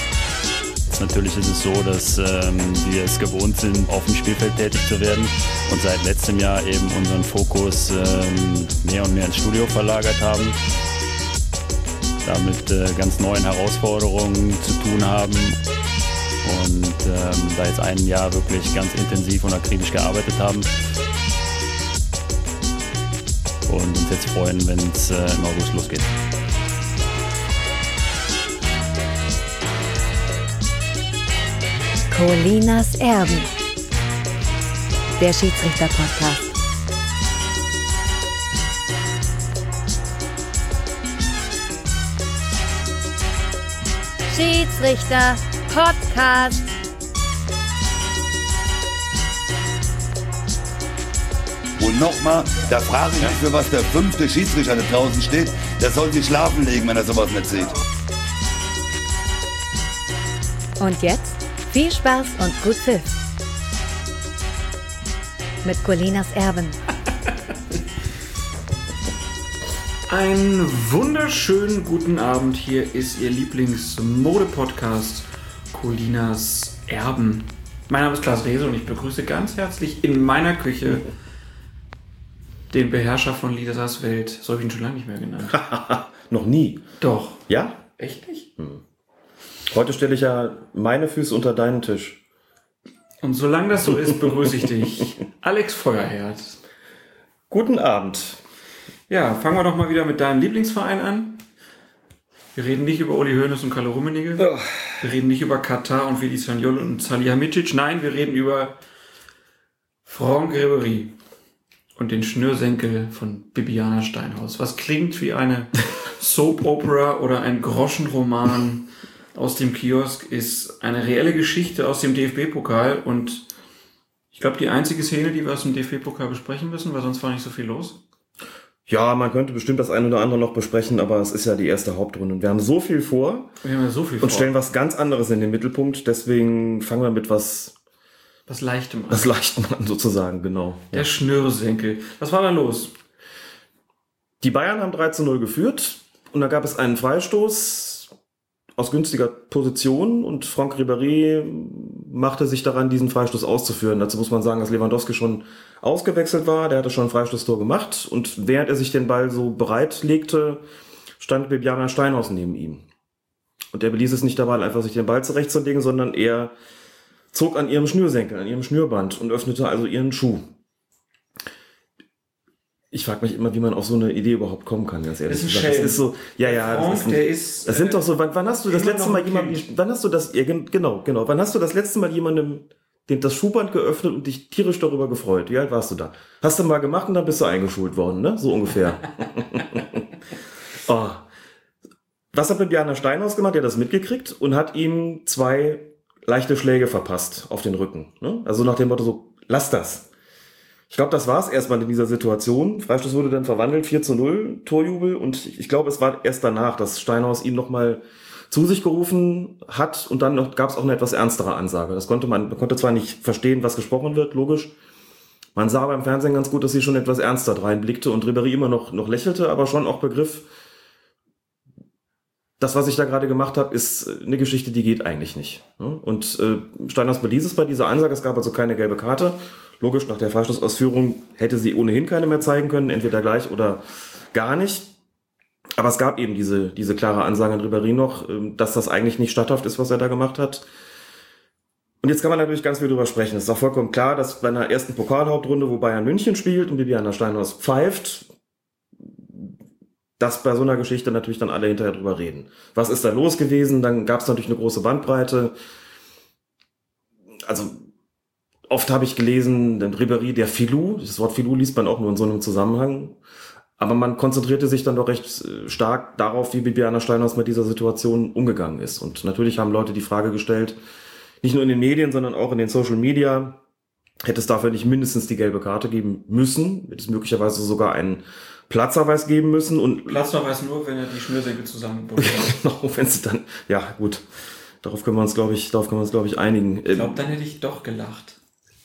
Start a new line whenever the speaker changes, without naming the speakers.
Natürlich ist es so, dass ähm, wir es gewohnt sind, auf dem Spielfeld tätig zu werden und seit letztem Jahr eben unseren Fokus ähm, mehr und mehr ins Studio verlagert haben. Damit äh, ganz neuen Herausforderungen zu tun haben und ähm, da jetzt ein Jahr wirklich ganz intensiv und akribisch gearbeitet haben. Und uns jetzt freuen, wenn es äh, im August losgeht.
Colinas Erben. Der Schiedsrichter-Podcast. Schiedsrichter-Podcast.
Und nochmal, da frage ich mich, für was der fünfte Schiedsrichter da draußen steht. Der soll sich schlafen legen, wenn er sowas nicht sieht.
Und jetzt viel Spaß und gut Pfiff. Mit Colinas Erben.
Einen wunderschönen guten Abend. Hier ist Ihr Lieblingsmode-Podcast Colinas Erben. Mein Name ist Klaas Rehse und ich begrüße ganz herzlich in meiner Küche den Beherrscher von Lieders Welt. So habe ich ihn schon lange nicht mehr genannt.
Noch nie.
Doch.
Ja?
Echt nicht?
Heute stelle ich ja meine Füße unter deinen Tisch.
Und solange das so ist, begrüße ich dich. Alex Feuerherd.
Guten Abend.
Ja, fangen wir doch mal wieder mit deinem Lieblingsverein an. Wir reden nicht über Uli Hoeneß und Kalle Rummenigge. Wir reden nicht über Katar und Vili Sanjol und Salihamidzic. Nein, wir reden über Franck Ribéry und den Schnürsenkel von Bibiana Steinhaus. Was klingt wie eine Soap-Opera oder ein Groschenroman aus dem Kiosk, ist eine reelle Geschichte aus dem DFB-Pokal und ich glaube, die einzige Szene, die wir aus dem DFB-Pokal besprechen müssen, weil sonst war nicht so viel los.
Ja, man könnte bestimmt das eine oder andere noch besprechen, aber es ist ja die erste Hauptrunde. Und wir haben so viel vor
Wir haben ja so viel
und
vor.
stellen was ganz anderes in den Mittelpunkt. Deswegen fangen wir mit was,
was Leichtem an.
was Leichtem an, sozusagen, genau.
Der Schnürsenkel. Was war da los?
Die Bayern haben 3 zu 0 geführt und da gab es einen Freistoß aus günstiger Position und Franck Ribéry machte sich daran, diesen Freistoß auszuführen. Dazu muss man sagen, dass Lewandowski schon ausgewechselt war, der hatte schon ein Freistoßtor gemacht und während er sich den Ball so bereit legte, stand Bibiana Steinhaus neben ihm. Und er beließ es nicht dabei, einfach sich den Ball zurechtzulegen, sondern er zog an ihrem Schnürsenkel, an ihrem Schnürband und öffnete also ihren Schuh. Ich frage mich immer, wie man auf so eine Idee überhaupt kommen kann, ganz ehrlich
Das ist.
Das ist so, ja, ja,
Franck,
das ist, ein,
der ist,
das sind
äh,
doch so, wann, wann hast du das letzte Mal jemandem, wann hast du das, ja, gen- genau, genau, wann hast du das letzte Mal jemandem den, das Schuhband geöffnet und dich tierisch darüber gefreut? Wie alt warst du da? Hast du mal gemacht und dann bist du eingeschult worden, ne? So ungefähr. oh. Was hat Bibiana Steinhaus gemacht? Der hat das mitgekriegt und hat ihm zwei leichte Schläge verpasst auf den Rücken. Ne? Also nach dem Motto so, lass das. Ich glaube, das war es erstmal in dieser Situation. Freistoß wurde dann verwandelt, 4 zu 0, Torjubel. Und ich, ich glaube, es war erst danach, dass Steinhaus ihn nochmal zu sich gerufen hat und dann gab es auch eine etwas ernstere Ansage. Das konnte man, man konnte zwar nicht verstehen, was gesprochen wird, logisch. Man sah beim Fernsehen ganz gut, dass sie schon etwas ernster reinblickte und Ribéry immer noch, noch lächelte, aber schon auch begriff, das, was ich da gerade gemacht habe, ist eine Geschichte, die geht eigentlich nicht. ne? Und äh, Steinhaus beließ es bei dieser Ansage, es gab also keine gelbe Karte. Logisch, nach der Freistoßausführung hätte sie ohnehin keine mehr zeigen können, entweder gleich oder gar nicht. Aber es gab eben diese, diese klare Ansage an Ribéry noch, ähm, dass das eigentlich nicht statthaft ist, was er da gemacht hat. Und jetzt kann man natürlich ganz viel drüber sprechen. Es ist auch vollkommen klar, dass bei einer ersten Pokalhauptrunde, wo Bayern München spielt und Bibiana Steinhaus pfeift, dass bei so einer Geschichte natürlich dann alle hinterher drüber reden. Was ist da los gewesen? Dann gab es natürlich eine große Bandbreite. Also oft habe ich gelesen, den Ribéry, der Filou, das Wort Filou liest man auch nur in so einem Zusammenhang. Aber man konzentrierte sich dann doch recht äh, stark darauf, wie Bibiana Steinhaus mit dieser Situation umgegangen ist. Und natürlich haben Leute die Frage gestellt, nicht nur in den Medien, sondern auch in den Social Media, hätte es dafür nicht mindestens die gelbe Karte geben müssen, hätte es möglicherweise sogar einen Platzverweis geben müssen und
Platzverweis nur, wenn er die Schnürsenkel zusammenbunden hat.
genau, wenn sie dann, ja gut, darauf können wir uns, glaube ich, darauf können wir uns, glaube ich, einigen.
Ich glaube, dann hätte ich doch gelacht.